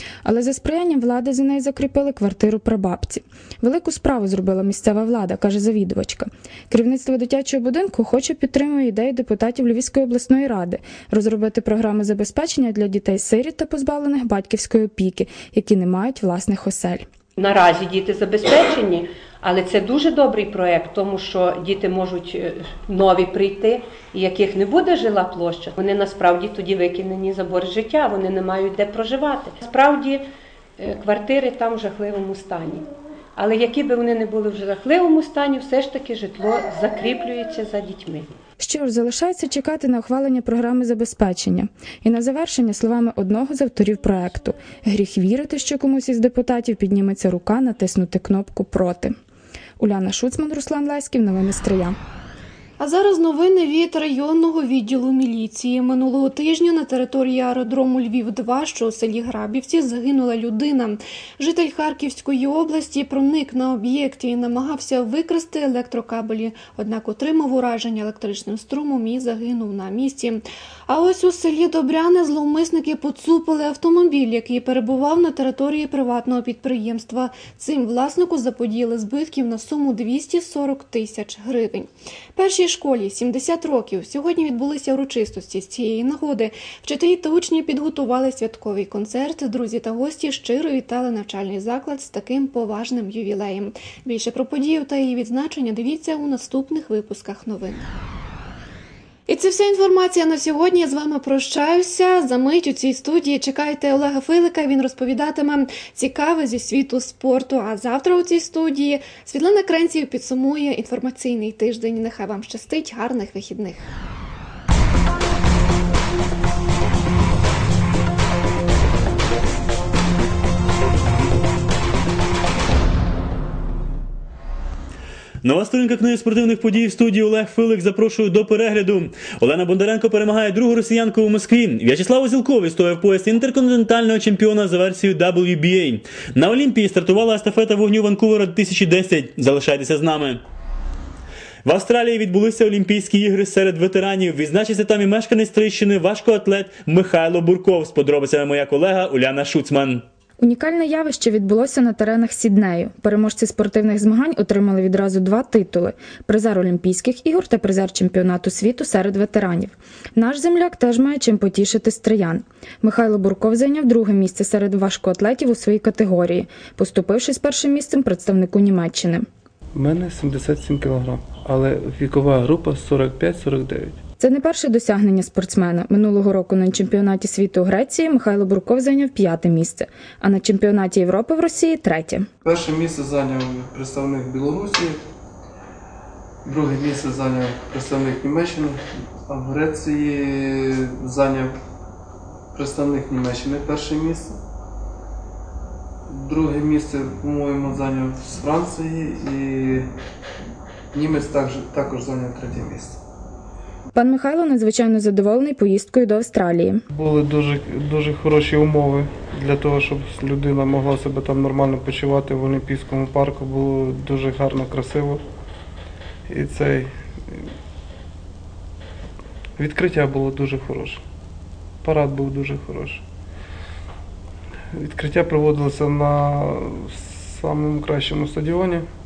Але за сприянням влади за нею закріпили квартиру прабабці. Велику справу зробила місцева влада, каже завідувачка. Керівництво дитячого будинку хоче підтримує ідею депутатів Львівської обласної ради розробити програми забезпечення для дітей сиріт та позбавлених батьківської опіки, які не мають власних осель. Наразі діти забезпечені, але це дуже добрий проєкт, тому що діти можуть е, нові прийти, і яких не буде жила площа, вони насправді тоді викинені за борг життя, вони не мають де проживати. Справді е, квартири там в жахливому стані. Але які би вони не були в жахливому стані, все ж таки житло закріплюється за дітьми. Що ж, залишається чекати на ухвалення програми забезпечення. І на завершення словами одного з авторів проекту: гріх вірити, що комусь із депутатів підніметься рука натиснути кнопку проти. Уляна Шуцман, Руслан Леськів, новини Стрия. А зараз новини від районного відділу міліції. Минулого тижня на території аеродрому Львів 2 що у селі Грабівці, загинула людина. Житель Харківської області проник на об'єкті і намагався викрасти електрокабелі, однак отримав ураження електричним струмом і загинув на місці. А ось у селі Добряне зловмисники поцупили автомобіль, який перебував на території приватного підприємства. Цим власнику заподіяли збитків на суму 240 тисяч гривень. Першій школі 70 років. Сьогодні відбулися урочистості з цієї нагоди. Вчителі та учні підготували святковий концерт. Друзі та гості щиро вітали навчальний заклад з таким поважним ювілеєм. Більше про подію та її відзначення дивіться у наступних випусках новин. І це вся інформація на сьогодні. Я з вами прощаюся. За мить у цій студії чекайте Олега Филика. Він розповідатиме цікаве зі світу спорту. А завтра у цій студії Світлана Кренців підсумує інформаційний тиждень. Нехай вам щастить, гарних вихідних. Нова сторінка книги спортивних подій в студії Олег Филик запрошую до перегляду. Олена Бондаренко перемагає другу росіянку у Москві. В'ячеслав Озілков стояв пояс інтерконтинентального чемпіона за версією WBA. На Олімпії стартувала естафета вогню Ванкувера 2010. Залишайтеся з нами. В Австралії відбулися Олімпійські ігри серед ветеранів. Відзначився там і мешканець Трищини, важкоатлет Михайло Бурков. З подробицями моя колега Уляна Шуцман. Унікальне явище відбулося на теренах Сіднею. Переможці спортивних змагань отримали відразу два титули: призер Олімпійських ігор та призер чемпіонату світу серед ветеранів. Наш земляк теж має чим потішити стриян. Михайло Бурков зайняв друге місце серед важкоатлетів у своїй категорії, поступившись першим місцем представнику Німеччини. У мене 77 кг, але вікова група 45-49. Це не перше досягнення спортсмена. Минулого року на чемпіонаті світу у Греції Михайло Бурков зайняв п'яте місце, а на чемпіонаті Європи в Росії третє. Перше місце зайняв представник Білорусі, друге місце зайняв представник Німеччини, а в Греції зайняв представник Німеччини перше місце. Друге місце, по-моєму, зайняв з Франції і німець також, також зайняв третє місце. Пан Михайло надзвичайно задоволений поїздкою до Австралії. Були дуже, дуже хороші умови для того, щоб людина могла себе там нормально почувати в Олімпійському парку. Було дуже гарно, красиво. І цей відкриття було дуже хороше. Парад був дуже хороший. Відкриття проводилося на самому кращому стадіоні.